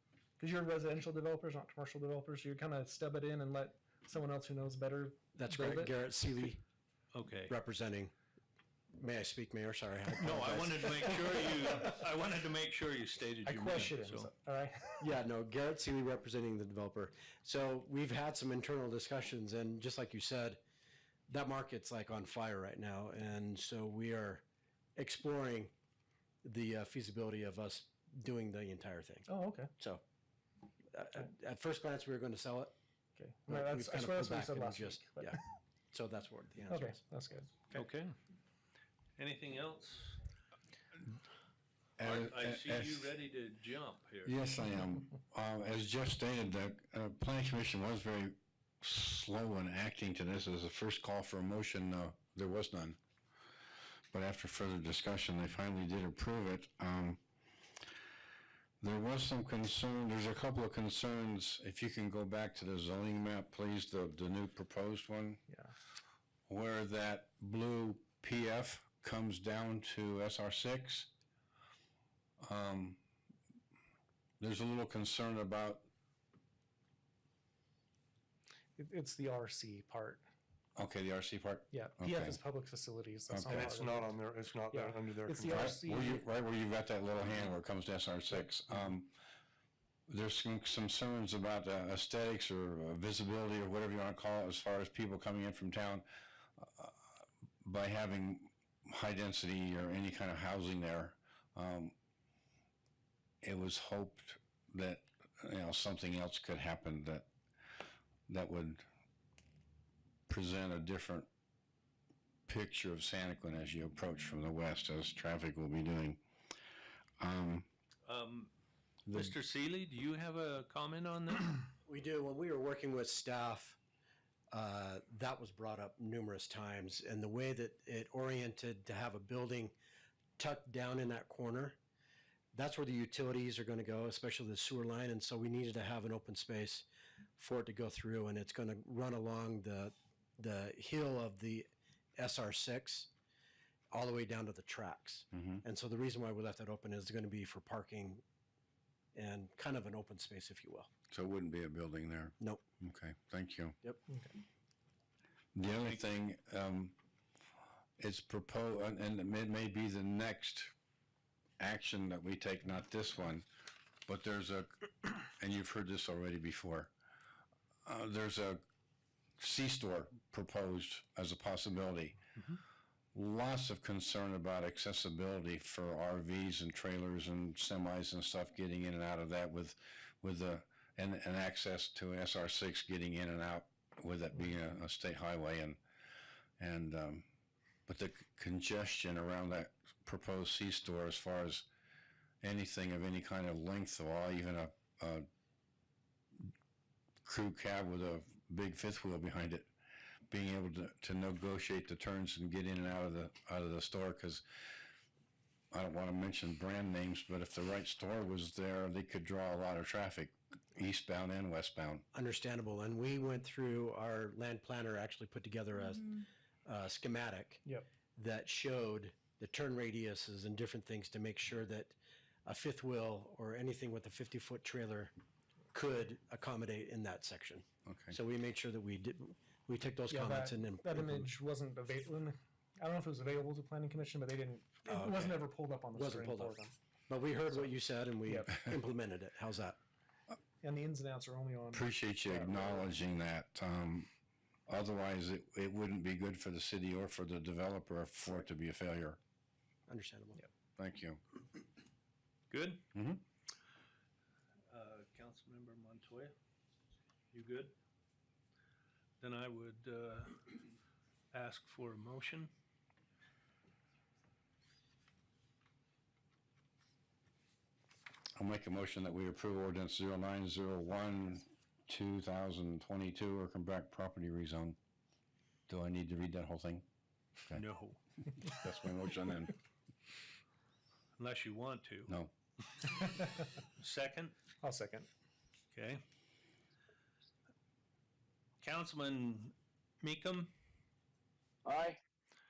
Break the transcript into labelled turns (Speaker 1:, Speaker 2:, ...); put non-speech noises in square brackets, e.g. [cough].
Speaker 1: Because you're residential developers, not commercial developers, so you kind of stub it in and let someone else who knows better.
Speaker 2: That's
Speaker 1: Build
Speaker 2: correct.
Speaker 1: it.
Speaker 2: Garrett Seeley
Speaker 3: Okay.
Speaker 2: representing. May I speak, Mayor? Sorry.
Speaker 1: [laughs]
Speaker 3: No, I
Speaker 2: apologize.
Speaker 3: wanted to make sure
Speaker 4: [laughs]
Speaker 3: you. I wanted to make sure you stated.
Speaker 1: I
Speaker 3: your
Speaker 1: question
Speaker 3: question.
Speaker 1: it, so- all right? [laughs]
Speaker 2: Yeah, no, Garrett Seeley representing the developer. So we've had some internal discussions, and just like you said, that market's like on fire right now, and so we are exploring the uh, feasibility of us doing the entire thing.
Speaker 1: Oh, okay,
Speaker 2: So, uh, at, at first glance, we were going to sell it.
Speaker 1: okay.
Speaker 2: but
Speaker 1: No,
Speaker 2: we've
Speaker 1: that's, I
Speaker 2: kinda
Speaker 1: swear that's what
Speaker 2: pulled
Speaker 1: you said
Speaker 2: back and
Speaker 1: last week.
Speaker 2: just-
Speaker 1: but-
Speaker 2: Yeah. So that's what
Speaker 1: [laughs]
Speaker 2: the answer
Speaker 1: Okay,
Speaker 2: is.
Speaker 1: that's good.
Speaker 3: Okay. Anything else?
Speaker 4: As-
Speaker 3: I, I see
Speaker 4: as-
Speaker 3: you ready to jump here.
Speaker 4: Yes, I am. Uh, as Jeff stated, the uh, planning commission was very slow in acting to this. As the first call for a motion, uh, there was none. But after further discussion, they finally did approve it. Um, there was some concern. There's a couple of concerns. If you can go back to the zoning map, please, the the new proposed one.
Speaker 1: Yeah.
Speaker 4: Where that blue PF comes down to SR six. Um, there's a little concern about,
Speaker 1: It, it's the RC part.
Speaker 4: okay, the RC part.
Speaker 1: Yeah, PF
Speaker 4: Okay.
Speaker 1: is public facilities. That's
Speaker 4: Okay.
Speaker 1: not
Speaker 5: It's
Speaker 1: our-
Speaker 5: not on their, it's not
Speaker 1: Yeah.
Speaker 5: under their
Speaker 1: It's the
Speaker 5: control.
Speaker 4: Right
Speaker 1: RC.
Speaker 4: where you, right where you've got that little hand where it comes to SR six. Um, there's some, some concerns about uh, aesthetics or uh, visibility or whatever you want to call it, as far as people coming in from town uh, by having high density or any kind of housing there. Um, it was hoped that, you know, something else could happen that, that would present a different picture of Santaquin as you approach from the west, as traffic will be doing. Um,
Speaker 3: Um,
Speaker 4: the-
Speaker 3: Mr. Seeley, do you have a comment on
Speaker 4: [clears throat]
Speaker 3: that?
Speaker 2: We do. When we were working with staff, uh, that was brought up numerous times. And the way that it oriented to have a building tucked down in that corner, that's where the utilities are going to go, especially the sewer line. And so we needed to have an open space for it to go through. And it's going to run along the, the hill of the SR6 all the way down to the tracks.
Speaker 4: Mhm.
Speaker 2: And so the reason why we left that open is going to be for parking and kind of an open space, if you will.
Speaker 4: So it wouldn't be a building there?
Speaker 2: Nope.
Speaker 4: Okay, thank you.
Speaker 2: Yep.
Speaker 4: The other thing, um, it's proposed, and and it may be the next action that we take, not this one, but there's a, and you've heard this already before, uh, there's a C-store proposed as a possibility.
Speaker 2: Mm-hmm.
Speaker 4: Lots of concern about accessibility for RVs and trailers and semis and stuff getting in and out of that with, with the, and, and access to an SR six getting in and out with it being a, a state highway and, and, um, but the congestion around that proposed C-store as far as anything of any kind of length or even a, a crew cab with a big fifth wheel behind it, being able to, to negotiate the turns and get in and out of the, out of the store, cause I don't wanna mention brand names, but if the right store was there, they could draw a lot of traffic, eastbound and westbound.
Speaker 2: understandable. And we went through our land planner actually put together a, a schematic
Speaker 1: Yep.
Speaker 2: that showed the turn radiuses and different things to make sure that a fifth wheel or anything with a 50 foot trailer could accommodate in that section.
Speaker 4: Okay.
Speaker 2: So we made sure that we did, we took those
Speaker 1: Yeah,
Speaker 2: comments
Speaker 1: that,
Speaker 2: and then
Speaker 1: that image wasn't available. I don't know if it was available to planning commission, but they didn't. It
Speaker 2: Oh,
Speaker 1: wasn't ever pulled up on the
Speaker 2: Wasn't
Speaker 1: screen
Speaker 2: pulled
Speaker 1: for
Speaker 2: up.
Speaker 1: them.
Speaker 2: But we heard what you said and we
Speaker 1: Yep.
Speaker 2: implemented it. How's that?
Speaker 1: And the ins and outs are only on.
Speaker 4: Appreciate you
Speaker 1: Yeah, really.
Speaker 4: acknowledging that. Um, otherwise, it, it wouldn't be good for the city or for the developer for it to be a failure.
Speaker 2: Understandable.
Speaker 4: Thank you.
Speaker 3: Good?
Speaker 4: Mhm.
Speaker 3: Uh, Councilmember Montoya, you good? Then I would, uh, ask for a motion.
Speaker 4: I'll make a motion that we approve ordinance zero nine zero one, two thousand twenty-two, Erkenbach property rezone. Do I need to read that whole thing? Okay.
Speaker 3: No,
Speaker 4: That's my motion then.
Speaker 3: unless you want to.
Speaker 4: No.
Speaker 3: Second?
Speaker 1: [laughs] I'll second.
Speaker 3: Okay. Councilman Meekum?
Speaker 6: Aye.